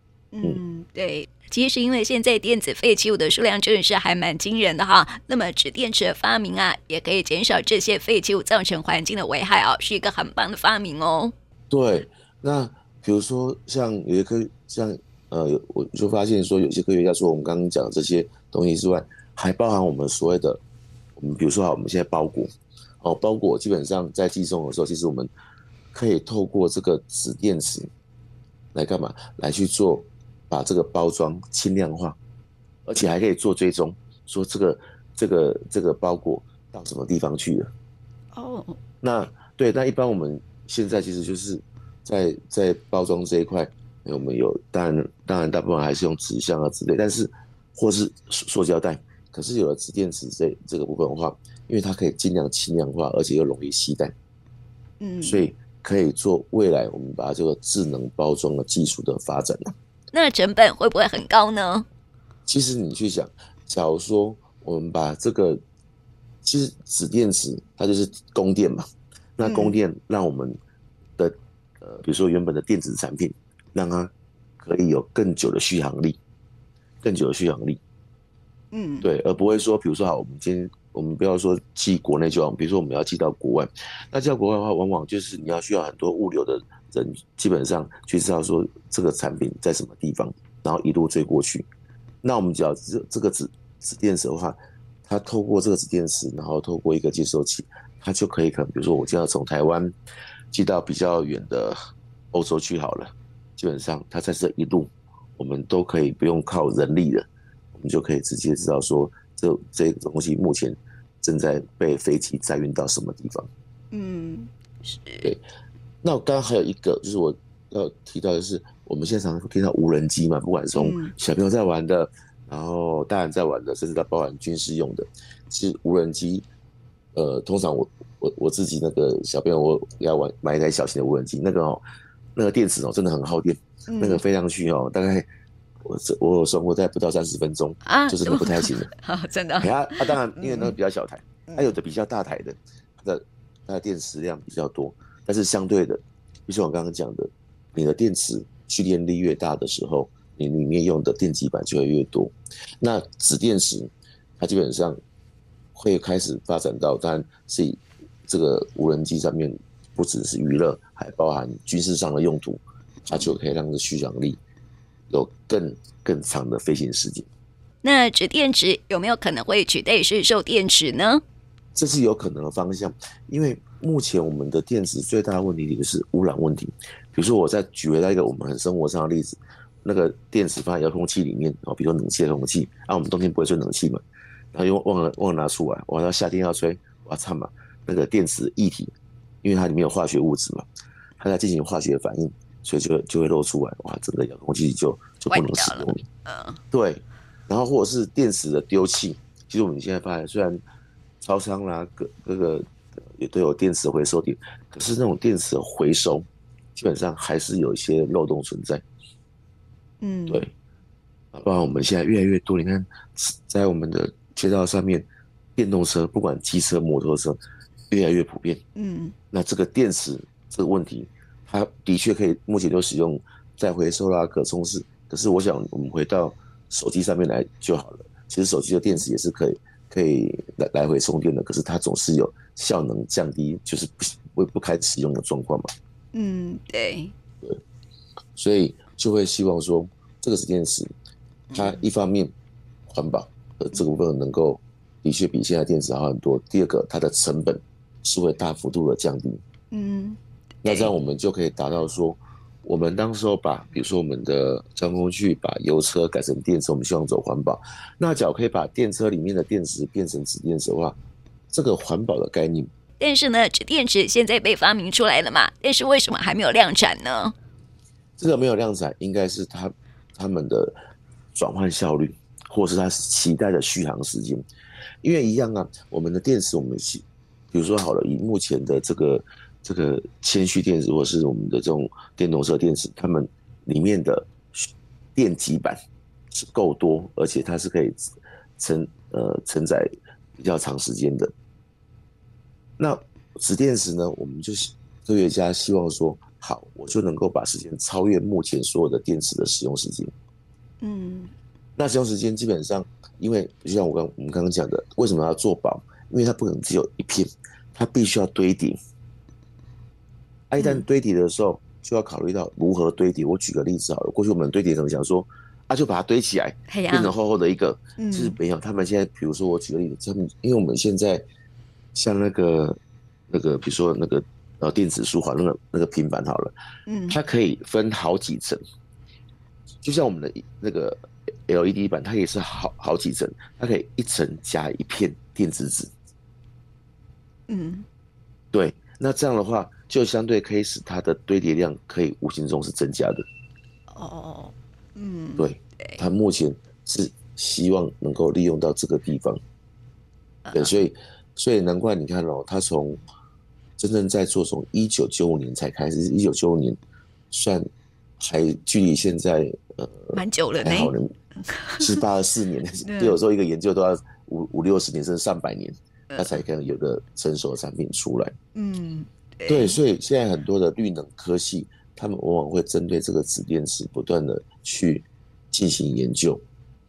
嗯，对，其实因为现在电子废弃物的数量真的是还蛮惊人的哈。那么纸电池的发明啊，也可以减少这些废弃物造成环境的危害哦，是一个很棒的发明哦。对，那比如说像有些科像呃，我就发现说有些科学家说我们刚刚讲的这些东西之外，还包含我们所谓的，我们比如说哈，我们现在包裹哦，包裹基本上在寄送的时候，其实我们可以透过这个纸电池来干嘛？来去做。把这个包装轻量化，而且还可以做追踪，说这个这个这个包裹到什么地方去了。哦，那对，那一般我们现在其实就是在在包装这一块，我们有当然当然大部分还是用纸箱啊之类，但是或是塑胶袋，可是有了纸电池这这个部分的话，因为它可以尽量轻量化，而且又容易携带，嗯，所以可以做未来我们把这个智能包装的技术的发展。那成本会不会很高呢？其实你去想，假如说我们把这个，其实纸电池它就是供电嘛，那供电让我们的、嗯、呃，比如说原本的电子产品，让它可以有更久的续航力，更久的续航力。嗯，对，而不会说，比如说好，我们今天我们不要说寄国内就好，比如说我们要寄到国外，那寄到国外的话，往往就是你要需要很多物流的。人基本上去知道说这个产品在什么地方，然后一路追过去。那我们只要这这个纸纸电池的话，它透过这个纸电池，然后透过一个接收器，它就可以可能比如说我就要从台湾寄到比较远的欧洲去好了。基本上它在这一路，我们都可以不用靠人力的，我们就可以直接知道说这这个东西目前正在被飞机载运到什么地方。嗯，是。对。那我刚刚还有一个，就是我要提到的是，我们现在常常听到无人机嘛，不管是从小朋友在玩的，然后大人在玩的，甚至到包含军事用的，其实无人机，呃，通常我我我自己那个小朋友我要玩买一台小型的无人机，那个哦，那个电池哦真的很耗电，那个飞上去哦，大概我这我有算过，大概不到三十分钟啊，就是不太行的，真的。啊啊，当然因为那个比较小台，它有的比较大台的，它的它的电池量比较多。但是相对的，就像我刚刚讲的，你的电池蓄电力越大的时候，你里面用的电极板就会越多。那纸电池它基本上会开始发展到，当然是以这个无人机上面不只是娱乐，还包含军事上的用途，它就可以让这续航力有更更长的飞行时间。那纸电池有没有可能会取代市售电池呢？这是有可能的方向，因为。目前我们的电池最大的问题就是污染问题。比如说，我再举回来一个我们很生活上的例子，那个电池放在遥控器里面，比如说冷气遥控器，啊，我们冬天不会吹冷气嘛，然后又忘了忘了拿出来，我到夏天要吹，我操嘛，那个电池液体，因为它里面有化学物质嘛，它在进行化学反应，所以就就会漏出来，哇，整个遥控器就就不能使用了。嗯，对。然后或者是电池的丢弃，其实我们现在发现，虽然超商啦，各各个。也都有电池回收点，可是那种电池的回收基本上还是有一些漏洞存在。嗯，对。啊，包括我们现在越来越多，你看，在我们的街道上面，电动车不管机车、摩托车越来越普遍。嗯，那这个电池这个问题，它的确可以目前就使用再回收啦、可充式。可是我想，我们回到手机上面来就好了。其实手机的电池也是可以可以来来回充电的，可是它总是有。效能降低，就是不会不开使用的状况嘛？嗯，对对，所以就会希望说，这个是电池，它一方面环保，呃，这个部分能够的确比现在电池好很多。第二个，它的成本是会大幅度的降低。嗯，那这样我们就可以达到说，我们当时候把，比如说我们的交通工具把油车改成电车，我们希望走环保。那假如可以把电车里面的电池变成纸电池的话。这个环保的概念，但是呢，纸电池现在被发明出来了嘛？但是为什么还没有量产呢？这个没有量产，应该是它他们的转换效率，或是它期待的续航时间。因为一样啊，我们的电池，我们是比如说好了，以目前的这个这个铅蓄电池，或是我们的这种电动车电池，它们里面的电极板是够多，而且它是可以承呃承载比较长时间的。那酯电池呢？我们就是科学家希望说，好，我就能够把时间超越目前所有的电池的使用时间。嗯，那使用时间基本上，因为就像我刚我们刚刚讲的，为什么要做薄？因为它不可能只有一片，它必须要堆叠。啊，一旦堆叠的时候，就要考虑到如何堆叠。我举个例子好了，过去我们堆叠怎么讲说，啊，就把它堆起来，变成厚厚的一个，就是没有。他们现在，比如说我举个例子，他们因为我们现在。像那个那个，比如说那个呃电子书哈，那个那个平板好了，嗯，它可以分好几层，就像我们的那个 LED 板，它也是好好几层，它可以一层加一片电子纸，嗯，对，那这样的话就相对可以使它的堆叠量可以无形中是增加的。哦，嗯，对，他目前是希望能够利用到这个地方，对，所以。所以难怪你看哦，他从真正在做，从一九九五年才开始，一九九五年算还距离现在呃蛮久了呢，是八十四年，就有时候一个研究都要五五六十年甚至上百年，他才可能有个成熟的产品出来。嗯，对，所以现在很多的绿能科系，他们往往会针对这个紫电池不断的去进行研究。